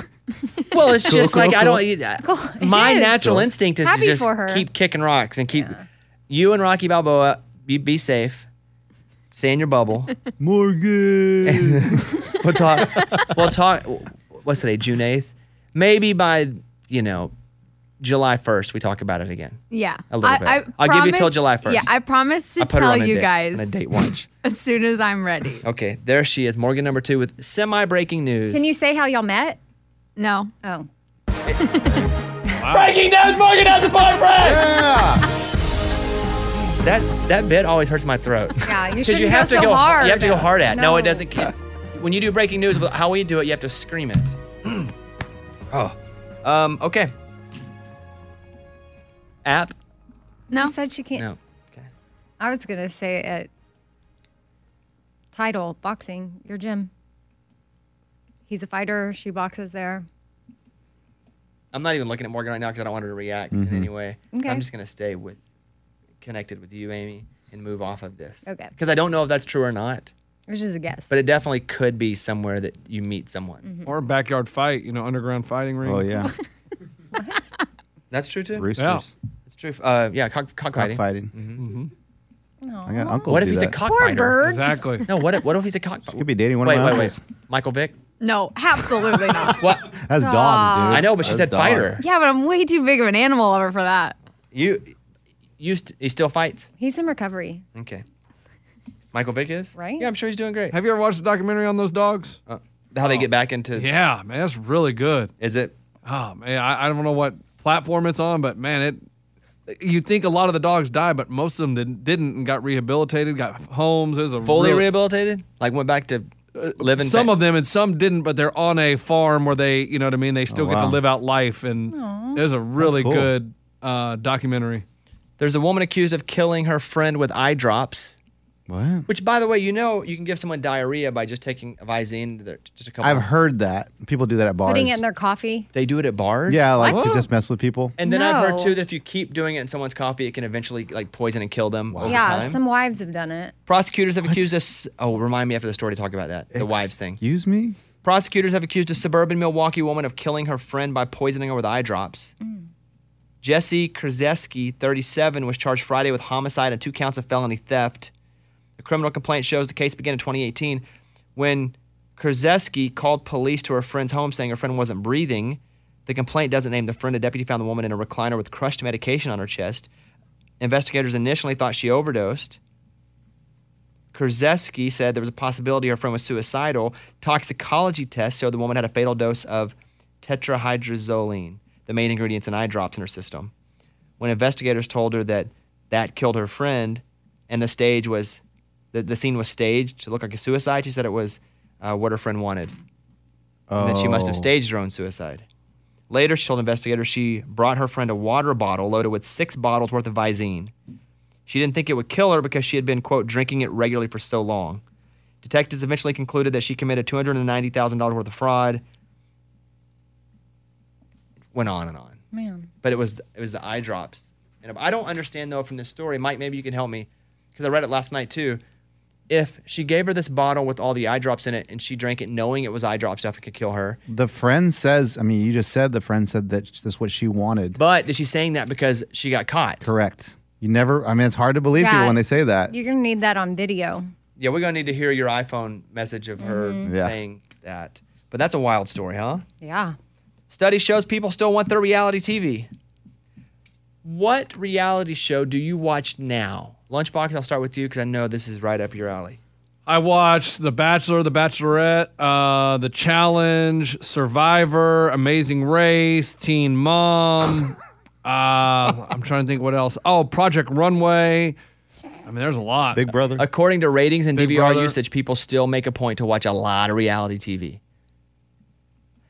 Well, it's just cool, like I cool. don't. e, uh, My Yes. natural Cool. instinct is Happy to just for her. keep kicking rocks and keep you and Rocky Balboa be, be safe. Stay in your bubble. Morgan. We'll talk. we'll talk. What's today? June eighth. Maybe by you know July first, we talk about it again. Yeah, A little I, bit. I I'll give you till promise- July Yeah, 1st. I promise to I put her tell on a you date, guys on a date watch. as soon as I'm ready. Okay, there she is, Morgan number two with semi breaking news. Can you say how y'all met? No, Oh, breaking news? Morgan has a boyfriend. yeah. that that bit always hurts my throat. yeah. You Because shouldn't you have go to so go hard. You have to go hard at. it. No, it doesn't. ca- When you do breaking news, but how we do it, you have to scream it. oh, um, okay. App. no. She said she can't. No. Okay. I was gonna say it. Title boxing your gym. He's a fighter. She boxes there. I'm not even looking at Morgan right now because I don't want her to react in any way. Okay. I'm just gonna stay with, connected with you, Amy, and move off of this. Okay. Because I don't know if that's true or not, It was just a guess. but it definitely could be somewhere that you meet someone. Mm-hmm. Or a backyard fight, you know, underground fighting ring. Oh, yeah. That's true too. Roosters. It's true. Uh, yeah, cock, cockfighting. Cockfighting. Mm-hmm. I got uncle. Mm-hmm. What do if he's that. a Poor cockfighter? birds. Exactly. No, what if, what if he's a cock? Could be dating one wait, of my wait, uncles. wait. Michael Vick. No, absolutely not. What? That's dogs, dude. I know, but she That's said dogs. fighter. yeah, but I'm way too big of an animal lover for that. You, you, st- he still fights. He's in recovery. Okay. Michael Vick is Right? Yeah, I'm sure he's doing great. Have you ever watched the documentary on those dogs? Uh, how they get back into? Yeah, man, that's really good. Is it? Oh man, I, I don't know what platform it's on, but man, it. You think a lot of the dogs die, but most of them didn't, didn't and got rehabilitated, got homes. It was a fully really- rehabilitated? Like went back to living. Uh, some of them and some didn't, but they're on a farm where they, you know what I mean. They still Oh, get wow. to live out life, and there's a really cool. good uh, documentary. There's a woman accused of killing her friend with eye drops. What? Which, by the way, you know you can give someone diarrhea by just taking Visine. There, just a couple. I've heard that. People do that at bars. Putting it in their coffee. they do it at bars. Yeah, like to What? just mess with people. And then I've heard No. too that if you keep doing it in someone's coffee, it can eventually like poison and kill them over yeah, time. some wives have done it. Prosecutors have accused us. Oh, remind me after the story to talk about that. The wives thing. Excuse me? Prosecutors have accused a suburban Milwaukee woman of killing her friend by poisoning her with eye drops. Jesse Krzeski, 37, was charged Friday with homicide and two counts of felony theft. The criminal complaint shows the case began in 2018 when Krzeski called police to her friend's home saying her friend wasn't breathing. The complaint doesn't name the friend. A deputy found the woman in a recliner with crushed medication on her chest. Investigators initially thought she overdosed. Krzeski said there was a possibility her friend was suicidal. Toxicology tests showed the woman had a fatal dose of tetrahydrozoline, the main ingredients in eye drops in her system. When investigators told her that that killed her friend and the stage was, the, the scene was staged to look like a suicide, she said it was uh, what her friend wanted Oh. and that she must have staged her own suicide. Later, she told investigators she brought her friend a water bottle loaded with six bottles worth of Visine. She didn't think it would kill her because she had been, quote, drinking it regularly for so long. Detectives eventually concluded that she committed $290,000 worth of fraud. Went on and on. Man. But it was it was the eye drops. And I don't understand though from this story, Mike, maybe you can help me because I read it last night too. If she gave her this bottle with all the eye drops in it and she drank it knowing it was eye drop stuff, it could kill her. The friend says, I mean, you just said the friend said that this is what she wanted. But is she saying that because she got caught? Correct. You never. I mean, it's hard to believe Yeah. people when they say that. You're gonna need that on video. Yeah, we're gonna need to hear your iPhone message of her Yeah. saying that. But that's a wild story, huh? Yeah. Study shows people still want their reality TV. What reality show do you watch now? Lunchbox, I'll start with you because I know this is right up your alley. I watched The Bachelor, The Bachelorette, uh, The Challenge, Survivor, Amazing Race, Teen Mom. uh, I'm trying to think what else. Oh, Project Runway. I mean, there's a lot. Big Brother. According to ratings and Big DVR Brother. usage, people still make a point to watch a lot of reality TV.